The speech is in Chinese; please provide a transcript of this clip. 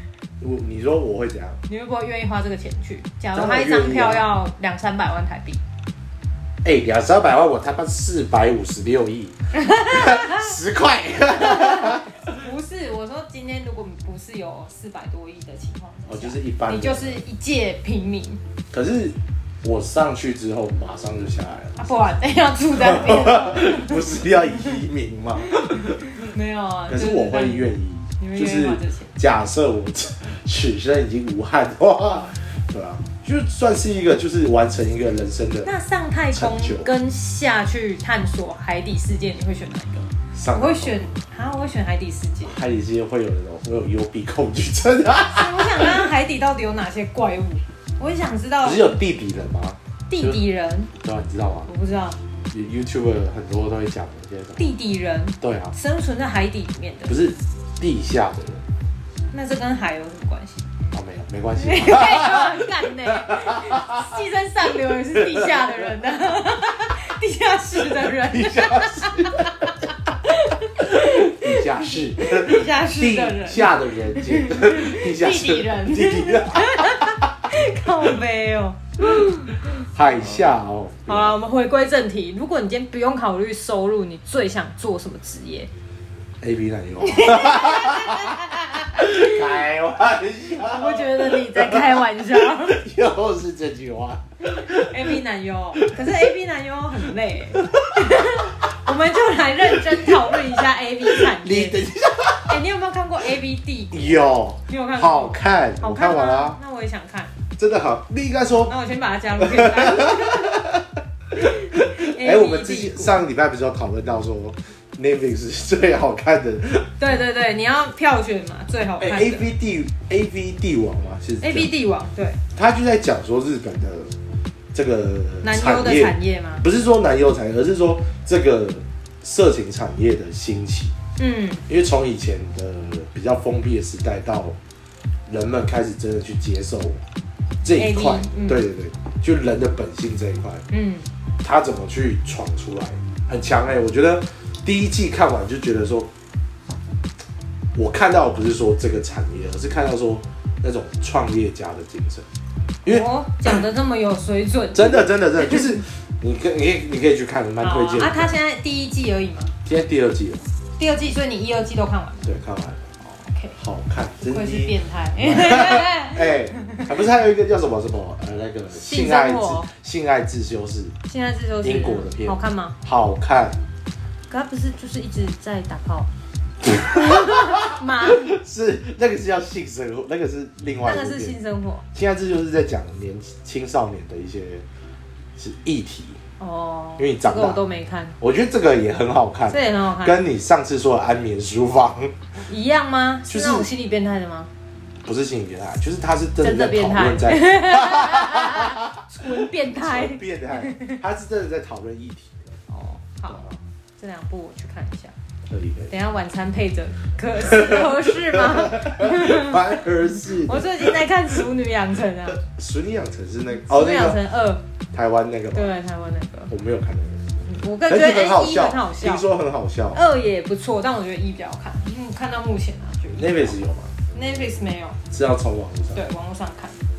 我你说我会怎样？你会不会愿意花这个钱去？假如当他然一张愿意啊票要两三百万台币，哎、两三百万，我他妈四百五十六 亿，十块。不是我说今天如果不是有四百多亿的情况之下，哦，就是一般。你就是。一介平民，可是我上去之后，马上就下来了。啊、不然要住在那 边。不是要移民吗？没有啊，可是我会约，愿你意，会就愿意是花这钱假设我 此生已经无憾的话，对啊，就算是一个就是完成一个人生的那上太空成就跟下去探索海底世界，你会选哪一个？上。我会选啊，我会选海底世界。海底世界会有那种会有幽闭恐惧症 啊，我想看看海底到底有哪些怪物，我很想知道不是有地底人吗？地底人，对啊，你知道吗我不知道有？YouTube 很多都会讲这些东西。地底人对啊，生存在海底里面的不，是地下的人那这跟海有什么关 系？哦，没有，没关系。 干呢，寄生上流也是地下的人呢、啊 地下室的人，地下室，地下室，地下室地的人，下的人间，地下室地底人地底人，靠背哦。海下哦。好了，我们回归正题。如果你今天不用考虑收入，你最想做什么职业？ A B 男优， 开玩笑，我觉得你在开玩笑。又是这句话。 A B 男优，可是 A B 男优很累。我们就来认真讨论一下 A B 产你等业。一下，哎、你有没有看过 A B 帝国？有，你有看过好看，好我看吗完了，那我也想看。真的好。你应该说，那我先把它加入片单。 哎，我们之 A B 帝前国上个礼拜不是有讨论到说 Netflix 是最好看的，对对对，你要票选嘛，最好看哎的。 ，A B 帝 A B 帝王嘛，是 A B 帝王，对，他就在讲说日本的这个男优的产业吗？不是说男优产业，而是说这个色情产业的兴起。嗯，因为从以前的比较封闭的时代到人们开始真的去接受这一块 AV，嗯对对对，就人的本性这一块，嗯，他怎么去闯出来，很强哎、我觉得第一季看完就觉得说，我看到的不是说这个产业，而是看到说那种创业家的精神。因为哦，讲的这么有水准，真的，真的，真的，就是你可你可以你可以去看，蛮推荐好啊，他的。现在第一季而已嘛，今天第二季了，第二季，所以你一、二季都看完了对，看完了，哦，OK，好看，不真愧是的变。态。哎、还不是还有一个叫什么什么呃那个性爱生自活性爱自修室， 现在这就是英国的片好看吗？好看，可他不是就是一直在打炮 吗？是那个是叫性生活，那个是另外那一部个片。是性生活性爱自修室在讲年青少年的一些是议题，哦，因为你长大这个我都没看，我觉得这个也很好看这，也很好看，跟你上次说的安眠书房一样吗？就是是那种心理变态的吗？不是心理变态，就是它是真真的的在 变讨态论在纯变态很变态，它是真的在讨论议题。哦，好，这两部我去看一下。可 以可以，等一下晚餐配着可是合适吗？ 反而是我最近在看《熟女养成》啊，熟女养成是那个《哦熟女那个养成二》台湾那个吗？对台湾那个，我没有看那我个个，人但觉是得很好 A 一笑很好，笑呃听，说很好笑。二也不错，但我觉得一比较好看，因为我看到目前啊，觉得 Navis 有吗？ Netflix 没有，是要从网络上对网络上看，